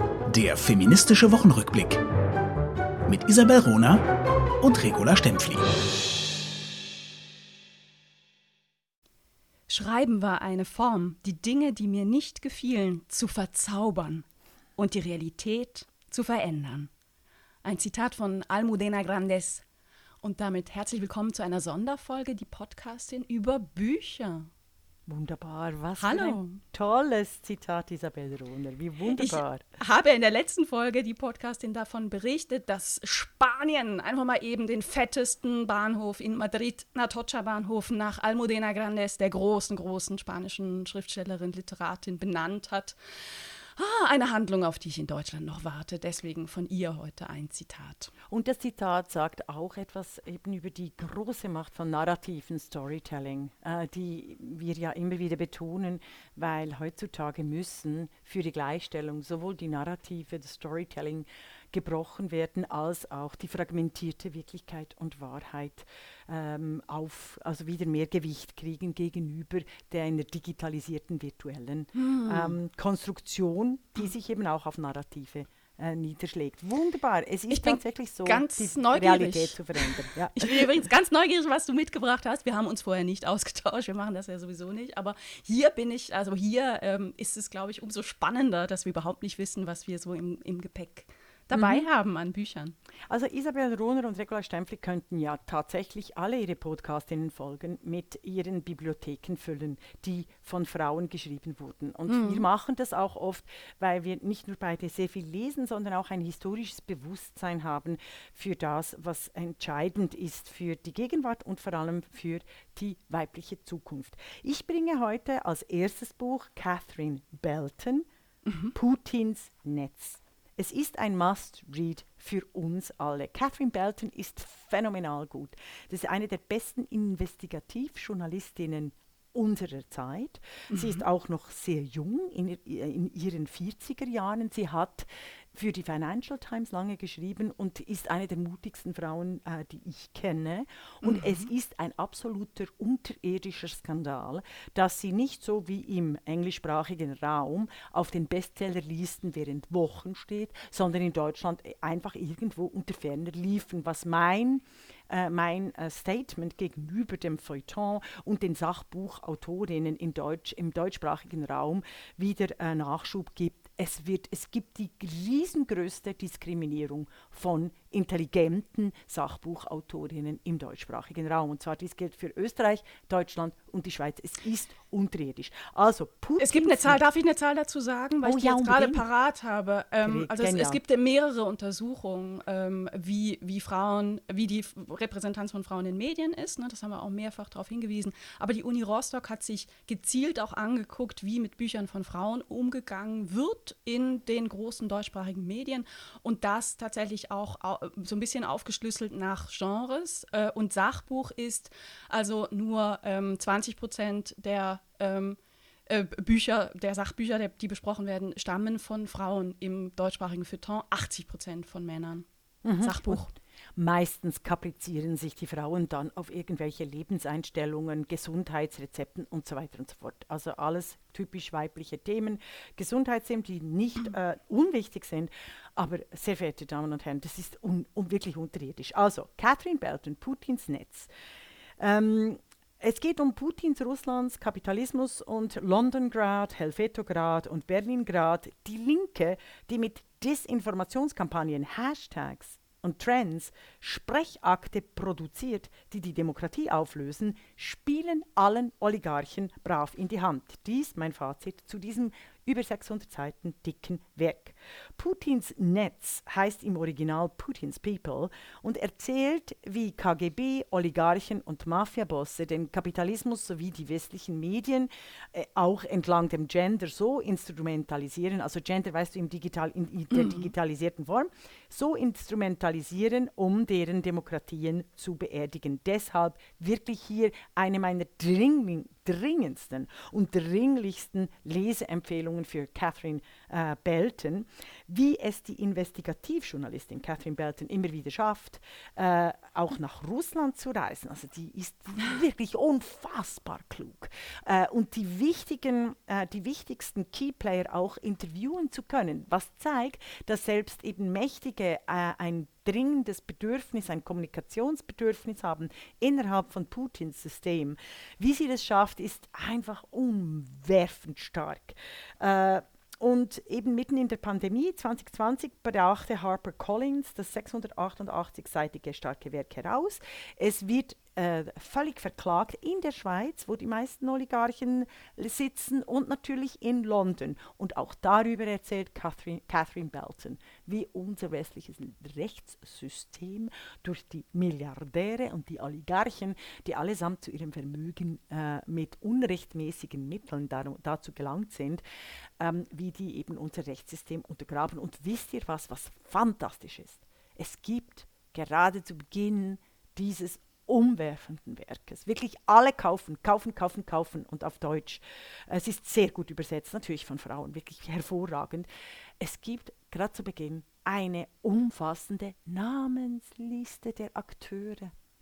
Der feministische Wochenrückblick. Mit Isabel Rona und Regula Stempfli. Schreiben war eine Form, die Dinge, die mir nicht gefielen, zu verzaubern und die Realität zu verändern. Ein Zitat von Almudena Grandes. Und damit herzlich willkommen zu einer Sonderfolge, die Podcastin über Bücher. Wunderbar, was Hallo. für ein tolles Zitat, Isabel Rohner. Wie wunderbar. Ich habe in der letzten Folge die Podcastin davon berichtet, dass Spanien einfach mal eben den fettesten Bahnhof in Madrid, Natocha Bahnhof, nach Almudena Grandes, der großen, großen spanischen Schriftstellerin, Literatin, benannt hat. Ah, eine Handlung, auf die ich in Deutschland noch warte. Deswegen von ihr heute ein Zitat. Und das Zitat sagt auch etwas eben über die große Macht von narrativen Storytelling, äh, die wir ja immer wieder betonen, weil heutzutage müssen für die Gleichstellung sowohl die Narrative, das Storytelling gebrochen werden, als auch die fragmentierte Wirklichkeit und Wahrheit ähm, auf, also wieder mehr Gewicht kriegen gegenüber der einer digitalisierten virtuellen ähm, Konstruktion, die sich eben auch auf Narrative äh, niederschlägt. Wunderbar. Es ist tatsächlich so, ganz die neugierig. Realität zu verändern. Ja. Ich bin übrigens ganz neugierig, was du mitgebracht hast. Wir haben uns vorher nicht ausgetauscht. Wir machen das ja sowieso nicht. Aber hier bin ich, also hier ähm, ist es, glaube ich, umso spannender, dass wir überhaupt nicht wissen, was wir so im, im Gepäck dabei haben an Büchern. Also Isabel Rohner und Regula Stempfli könnten ja tatsächlich alle ihre Podcastinnen-Folgen mit ihren Bibliotheken füllen, die von Frauen geschrieben wurden. Und wir machen das auch oft, weil wir nicht nur beide sehr viel lesen, sondern auch ein historisches Bewusstsein haben für das, was entscheidend ist für die Gegenwart und vor allem für die weibliche Zukunft. Ich bringe heute als erstes Buch Catherine Belton, Putins Netz. Es ist ein Must-Read für uns alle. Catherine Belton ist phänomenal gut. Das ist eine der besten Investigativjournalistinnen unserer Zeit. Sie ist auch noch sehr jung, in, in ihren 40er Jahren. Sie hat für die Financial Times lange geschrieben und ist eine der mutigsten Frauen, äh, die ich kenne. Und es ist ein absoluter unterirdischer Skandal, dass sie nicht so wie im englischsprachigen Raum auf den Bestsellerlisten während Wochen steht, sondern in Deutschland einfach irgendwo unter ferner liefen, was mein äh, mein äh, Statement gegenüber dem Feuilleton und den Sachbuchautorinnen in Deutsch, im deutschsprachigen Raum wieder äh, Nachschub gibt. Es, wird, es gibt die riesengrößte Diskriminierung von intelligenten Sachbuchautorinnen im deutschsprachigen Raum. Und zwar dies gilt für Österreich, Deutschland und die Schweiz. Es ist unterirdisch. Also Es gibt eine Zahl, darf ich eine Zahl dazu sagen, weil Oh ich die ja, jetzt gerade parat habe. Ähm, also es, es gibt mehrere Untersuchungen, ähm, wie, wie Frauen, wie die Repräsentanz von Frauen in Medien ist. Ne? Das haben wir auch mehrfach darauf hingewiesen. Aber die Uni Rostock hat sich gezielt auch angeguckt, wie mit Büchern von Frauen umgegangen wird in den großen deutschsprachigen Medien und das tatsächlich auch au- so ein bisschen aufgeschlüsselt nach Genres. Äh, und Sachbuch ist also nur ähm, 20 Prozent der ähm, äh, Bücher, der Sachbücher, der, die besprochen werden, stammen von Frauen im deutschsprachigen Feuilleton, 80 Prozent von Männern. Sachbuch. Meistens kaprizieren sich die Frauen dann auf irgendwelche Lebenseinstellungen, Gesundheitsrezepten und so weiter und so fort. Also alles typisch weibliche Themen, Gesundheitsthemen, die nicht äh, unwichtig sind. Aber sehr verehrte Damen und Herren, das ist un un wirklich unterirdisch. Also, Catherine Belton, Putins Netz. Ähm, es geht um Putins Russlands Kapitalismus und Londongrad, Helvetograd und Berlingrad. Die Linke, die mit Desinformationskampagnen, Hashtags und Trends Sprechakte produziert, die die Demokratie auflösen, spielen allen Oligarchen brav in die Hand. Dies mein Fazit zu diesem über 600 Seiten dicken Werk. Putins Netz heißt im Original Putins People und erzählt, wie KGB, Oligarchen und Mafiabosse den Kapitalismus sowie die westlichen Medien äh, auch entlang dem Gender so instrumentalisieren, also Gender weißt du im Digital, in, in der digitalisierten Form, so instrumentalisieren, um deren Demokratien zu beerdigen. Deshalb wirklich hier eine meiner dringling, dringendsten und dringlichsten Leseempfehlungen für Catherine äh, Belton, wie es die Investigativjournalistin Catherine Belton immer wieder schafft, äh, auch nach Russland zu reisen. Also die ist wirklich unfassbar klug äh, und die wichtigen, äh, die wichtigsten Keyplayer auch interviewen zu können, was zeigt, dass selbst eben Mächtige äh, ein dringendes Bedürfnis, ein Kommunikationsbedürfnis haben innerhalb von Putins System. Wie sie das schafft, ist einfach umwerfend stark. Äh, und eben mitten in der Pandemie 2020 brachte HarperCollins das 688-seitige starke Werk heraus. Es wird äh, völlig verklagt in der Schweiz, wo die meisten Oligarchen sitzen und natürlich in London. Und auch darüber erzählt Catherine, Catherine Belton, wie unser westliches Rechtssystem durch die Milliardäre und die Oligarchen, die allesamt zu ihrem Vermögen äh, mit unrechtmäßigen Mitteln dar dazu gelangt sind, ähm, wie die eben unser Rechtssystem untergraben. Und wisst ihr was, was fantastisch ist? Es gibt gerade zu Beginn dieses umwerfenden Werkes. Wirklich alle kaufen, kaufen, kaufen, kaufen und auf Deutsch. Es ist sehr gut übersetzt, natürlich von Frauen, wirklich hervorragend. Es gibt gerade zu Beginn eine umfassende Namensliste der Akteure.